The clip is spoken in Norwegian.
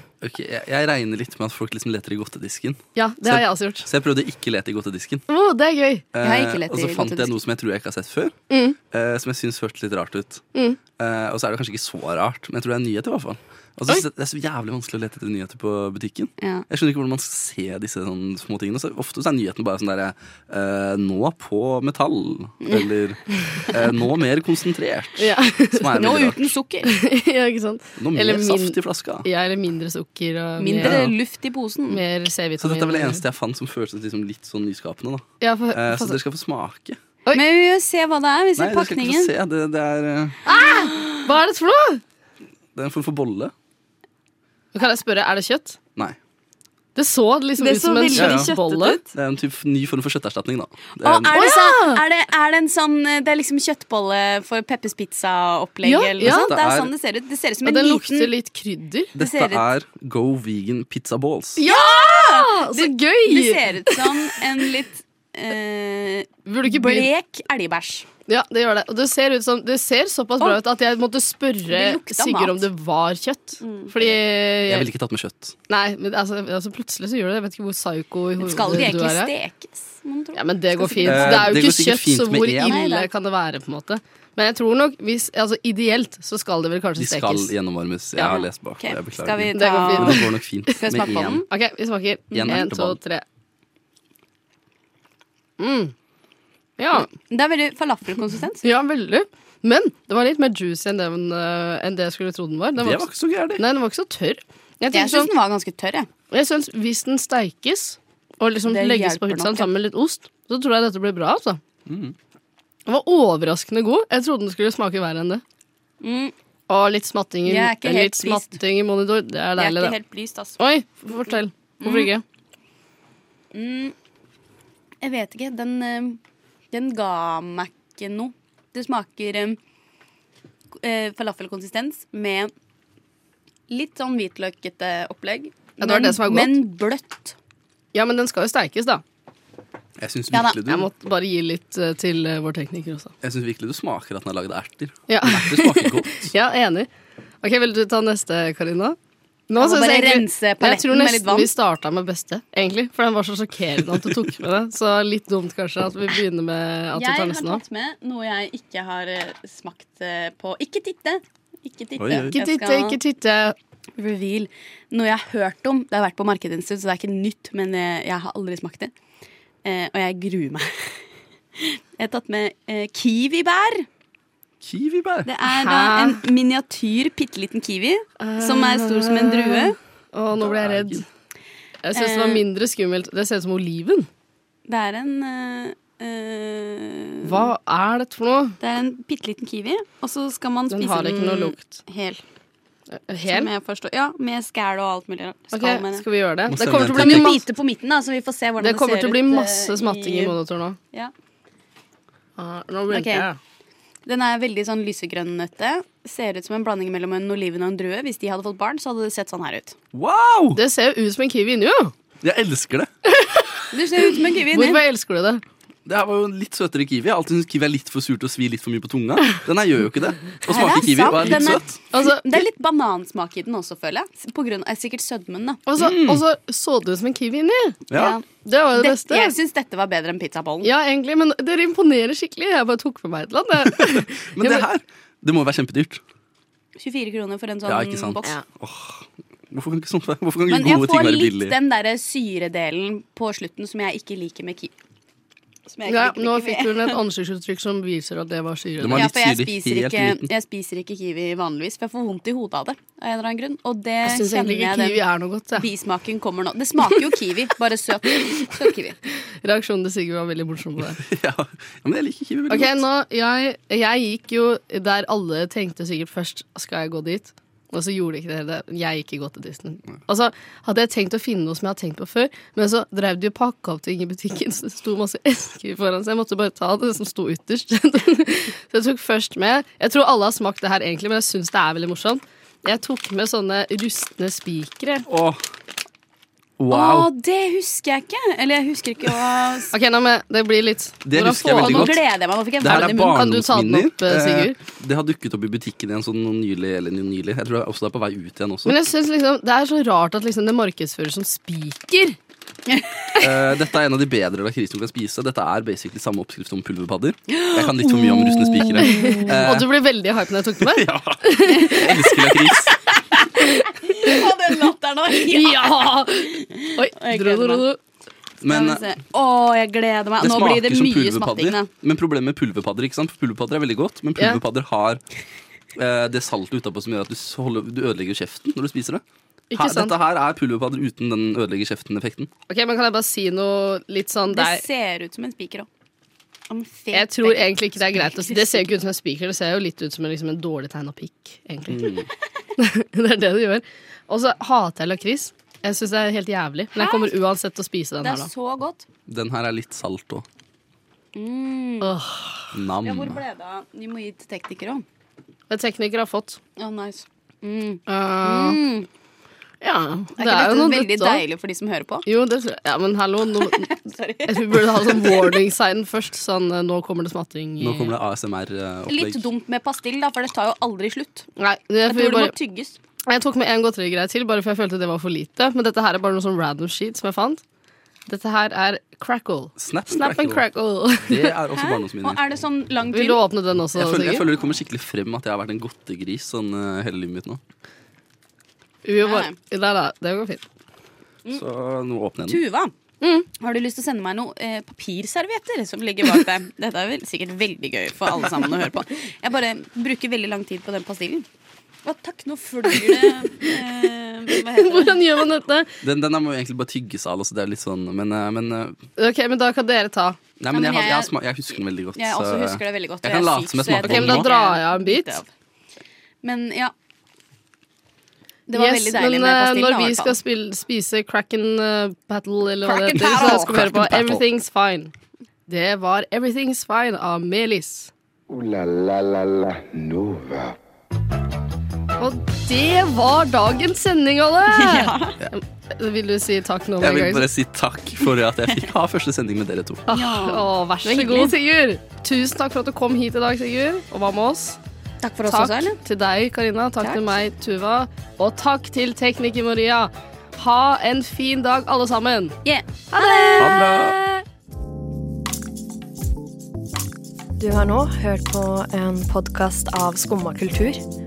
Ok, jeg, jeg regner litt med at folk liksom leter i godtedisken. Ja, det Så har jeg også gjort. Så jeg prøvde å ikke lete i godtedisken. Å, det er gøy. Eh, og så fant jeg noe som jeg tror jeg ikke har sett før. Mm. eh, som jeg syns hørtes litt rart ut. Mm. Eh, og så er det kanskje ikke så rart, men jeg tror det er en nyhet. i hvert fall Og så Oi. synes jeg Det er så jævlig vanskelig å lete etter nyheter på butikken. Ja. Jeg skjønner ikke hvordan man skal se disse sånn små tingene. Så ofte så er nyheten bare sånn derre eh, Nå på metall. Eller eh, nå mer konsentrert. Ja. Som er veldig rart. sukker. ja, ikke sant? Nå mer saft i flaska. Ja, eller mindre sukker. Og Mindre luft i posen. Mer Så dette er vel det C-vitamin. eneste jeg fant som føltes liksom litt sånn nyskapende. da Ja, få- Eh, få Så se. dere skal få smake. Men vi vil se hva det er. Vi Nei, ser dere skal ikke få pakningen. se. Det, det er eh, Ah! Hva er det for noe? Det er en form for bolle. Kan jeg spørre, er det kjøtt? Nei. Det så liksom ut som en slags bolle. Det er en typ ny form for kjøtterstatning, da. Det Å, er er, en- det sånn, er, det, er det en sånn eh, Det er liksom kjøttbolle for Peppers Pizza-opplegg? Ja, eller noe ja. sånt. Det Det er er- sånn det ser ut. Det ser ut som Og en den liten lukter litt krydder. Dette er Go Vegan Pizza Balls. Ja! Så gøy! altså, Det ser ut som en litt eh, blek elgbæsj. Ja, det gjør det. Og det ser, ut som, det ser såpass bra ut at jeg måtte spørre Det lukta mat. Mm. Sigurd om det var kjøtt. Fordi Jeg ville ikke tatt med kjøtt. Nei, men altså, altså plutselig så gjør det det. Jeg vet ikke hvor psycho i hodet Skal de du egentlig er. jeg. stekes? mon tro? Ja, men det går Skal fint. Eh, Det er jo det går ikke sikkert kjøtt, fint så med hvor én. Nei, ille det er- kan det være, på en måte. Men jeg tror nok, hvis, altså ideelt, så skal det vel De kanskje skal stekes. gjennomvarmes. Jeg Ja. har lest bak. Ok, Jeg beklager. skal vi Men ta- Det går fint. det går nok fint Skal vi med smake på én. den? Ok, vi smaker. Én Én, to, erteball. tre. Mm. Ja. Det er veldig falafelkonsistens. Ja, veldig. Men det var litt mer juicy enn det, men, eh, enn det jeg skulle tro den var. Den Det var ikke så gærlig. Nei, den var ikke så tørr. sånn, Jeg, synes syns den var ganske tørr, jeg. Jeg synes hvis den steikes, og liksom Det legges på hjelper pizzaen nok, ja. sammen med litt ost, så tror jeg dette blir bra, altså. Mm. Den var overraskende god. Jeg trodde den skulle smake verre enn det. Mm, Og litt smatting i, Jeg er ikke helt litt pleased. smatting i monitor. Det er Jeg er deilig, ikke det. helt blyst, altså. Oi, fortell. Hvorfor Mm. ikke? Mm, jeg vet ikke. Den, eh, den ga meg ikke noe. Det smaker eh, k- eh, falafelkonsistens med litt sånn hvitløkete opplegg. Ja, det var men, det som var godt. Men bløtt. Ja, men den skal jo steikes, da. Jeg syns Ja da. virkelig, Jeg du- måtte bare gi litt eh, til eh, vår tekniker også. jeg syns virkelig du smaker at den er lagd av erter. Ja. Erter smaker godt. Ja, enig. Ok, Vil du ta neste, Karina? Nå Jeg må synes bare egentlig- rense Jeg tror paletten med litt nesten vann. vi starta med beste, egentlig. For den var så sjokkerende at du tok med det. Så litt dumt kanskje at vi begynner med at du Jeg tar har nesten av. tatt med noe jeg ikke har eh, smakt eh, på. Ikke titte! Ikke titte. Oi, oi. Ikke Jeg titte, skal- ikke titte. Reveal. Noe jeg har hørt om. Det har vært på markedet en stund, så det er ikke nytt. Men eh, jeg har aldri smakt det. Eh, og jeg gruer meg. Jeg har tatt med eh, kiwibær. Kiwibær? Det er da Hæ? en miniatyr, bitte liten kiwi som er stor som en drue. Å, nå ble jeg redd. Jeg syns det var Eh. mindre skummelt. Det ser ut som oliven. Det er en eh, eh, Hva er dette for noe? Det er en bitte liten kiwi, og så skal man Den spise har ikke noe lukt. hel. Hel? Som jeg forstår. Ja, med skall og alt mulig rart. Ok, Skall, mener jeg. skal vi gjøre det? Må Det sende kommer en til å til bli deg. masse, Bite på midten, da, så vi får se hvordan det det, kommer ser til å bli ut, eh, masse smatting i monitor nå. Ja. Ah, Nå blinker Ok. jeg. Den er veldig sånn lysegrønnete. Ser ut som en blanding mellom en oliven og en drue. Hvis de hadde fått barn, så hadde det sett sånn her ut. Wow! Det ser jo ut som en kiwi inni, jo. Jeg elsker det. Det ser ut som en kiwi Hvorfor elsker du det? Det her var jo en litt søtere kiwi. Jeg har alltid syntes kiwi er litt for surt og svir litt for mye på tunga. Den her gjør jo ikke det. Og Nei, smaker det er kiwi og sant. er litt Den er- søt. Altså, det er litt banansmak i den også, føler jeg. På grunn av, sikkert sødmen, da. Og så og så, så det ut som en kiwi inni. Ja. Det var jo det Mm. Det- beste. jeg syns dette var bedre enn pizzabollen. Ja, egentlig, men dere imponerer skikkelig. Jeg bare tok med meg et eller annet. Men det her, det må jo være kjempedyrt. 24 kroner for en sånn Ja, ikke sant? boks. Åh, hvorfor kan ikke, sånt, være- hvorfor kan Men ikke jeg gode ting får være litt billig? den derre syredelen på slutten som jeg ikke liker med kiwi. Som jeg ikke Ja, liker med nå kiwi. fikk hun et ansiktsuttrykk som viser at det var syre. ja, for jeg spiser, ikke, jeg spiser ikke kiwi vanligvis, for jeg får vondt i hodet av det. Av en eller annen grunn Og det Jeg syns egentlig kjenner jeg ikke kiwi den er noe godt. Jeg. bismaken kommer nå. Det smaker jo kiwi, bare søt, søt kiwi. Reaksjonen til Sigurd var veldig morsom på det. Ja, men jeg liker kiwi veldig Ok, godt. nå, jeg, jeg gikk jo der alle tenkte sikkert først Skal jeg gå dit? Og så gjorde de ikke det. det. Jeg gikk i Gottedisen. Altså, hadde jeg tenkt å finne noe som jeg hadde tenkt på før, men så drev de og pakka opp ting i butikken, så det sto masse esker foran, så jeg måtte bare ta det som sto ytterst. så jeg tok først med Jeg tror alle har smakt det her, egentlig, men jeg syns det er veldig morsomt. Jeg tok med sånne rustne spikere. Åh, Å, Wow. det husker jeg ikke. Eller jeg husker ikke å Ok, nå med, det blir litt Det husker jeg veldig Nå godt. gleder jeg meg. Nå fikk jeg Det her vann i er munnen. Kan du ta den barndomsminner. opp, eh, Sigurd? Eh, Det har dukket opp i butikken igjen sånn nylig. Eller nylig. Jeg tror det er- også det er på vei ut igjen også. Men jeg synes liksom, det er så rart at liksom det markedsføres som spiker. Eh, dette er en av de bedre lakrisene du kan spise. Dette er basically samme oppskrift som pulverpadder. Jeg kan litt for mye om rustne spikere. Eh, Og du ble veldig hype når jeg tok den der. jeg elsker lakris. Å, den latteren var Ja! Oi, dro, dro, dro. Men Skal vi se. Å, jeg gleder meg. det Nå blir smaker det som mye smatting. pulverpadder. da. Men problemet med pulverpadder ikke sant? For Pulverpadder er veldig godt, men Ja. pulverpadder har eh, det saltet utapå som gjør at du, s- holder, du ødelegger kjeften når du spiser det. Ikke Her, sant? dette her er pulverpadder uten den ødelegger kjeften-effekten. Ok, men Kan jeg bare si noe litt sånn Det der? ser ut som en spiker òg. Jeg tror egentlig ikke det er greit. å si- Det ser jo ikke ut som en spiker, det ser jo litt ut som en, liksom, en dårlig tegna pikk. Mm. egentlig. det er det det gjør. Og så hater jeg lakris. Jeg syns det er helt jævlig. Men jeg kommer uansett til å spise den Det her, er da. så godt. Den her er litt salt òg. Mm. Nam. Ja, hvor ble det av? Vi må gi til teknikere òg. Teknikere har fått. Å, nice. Mm. Eh, Mm. Ja, Er ikke dette veldig dutt også. deilig for de som hører på? Jo, det tror jeg. Ja, men hallo, nå, jeg tror vi burde ha sånn warning sign først. Sånn, eh, nå kommer det smatring. i- Nå kommer det ASMR-opplegg. Litt dumt med pastill, da, for det tar jo aldri slutt. Nei, det er Jeg fordi tror det bare... må tygges. Jeg tok med en godterigreie til, bare for jeg følte det var for lite. Men dette her er bare noe sånn random shit som jeg fant. Dette her er crackle. Snap, Snap and crackle. Det er også Og barndomsminner. er det sånn lang Vil du tynn? åpne den også, Jeg føler, jeg Sigurd? føler det kommer skikkelig frem at jeg har vært en godtegris sånn eh, hele livet mitt nå. Vi vil bare... Nei, nei, det går fint. Mm. Så nå åpner jeg den. Tuva, Mm. har du lyst til å sende meg noen eh, papirservietter som ligger bak deg? Dette er vel sikkert veldig gøy for alle sammen å høre på. Jeg bare bruker veldig lang tid på den pastillen. Å, takk, nå flyr det eh, Hva heter det? Hvordan gjør man dette? Den, den her må jo egentlig bare tygges av, altså, det er litt sånn, men, eh, men eh, Ok, men da kan dere ta. Nei, men jeg, har- jeg, har sma- jeg husker den veldig godt. Jeg også så- eh, husker det veldig godt, og Jeg jeg kan er late syk, som jeg så jeg smakte Ok, den men da nå. drar jeg av en bit. Men ja. Det var Yes, veldig deilig men, med eh, pastillen. Når vi skal spille spille, spise Cracken eh, Battle, eller hva det Cracken heter, så Battle! skal vi høre på Cracken Battle. Everything's Fine. Det var Everything's Fine av Melis. Ooh la la la la Nova. Og det var dagens sending, Olle! Vil du si takk nå? med Jeg vil en gang? bare si takk for at jeg fikk ha første sending med dere to. Ah, å, vær så Det var god, hyggelig. Sigurd. Tusen takk for at du kom hit i dag, Sigurd, og var med oss. Takk for oss takk også, eller? til deg, Karina. Takk, til meg, Tuva. Og takk til tekniker Maria. Ha en fin dag, alle sammen. Yeah. Ha det! Du har nå hørt på en podkast av Skumma kultur.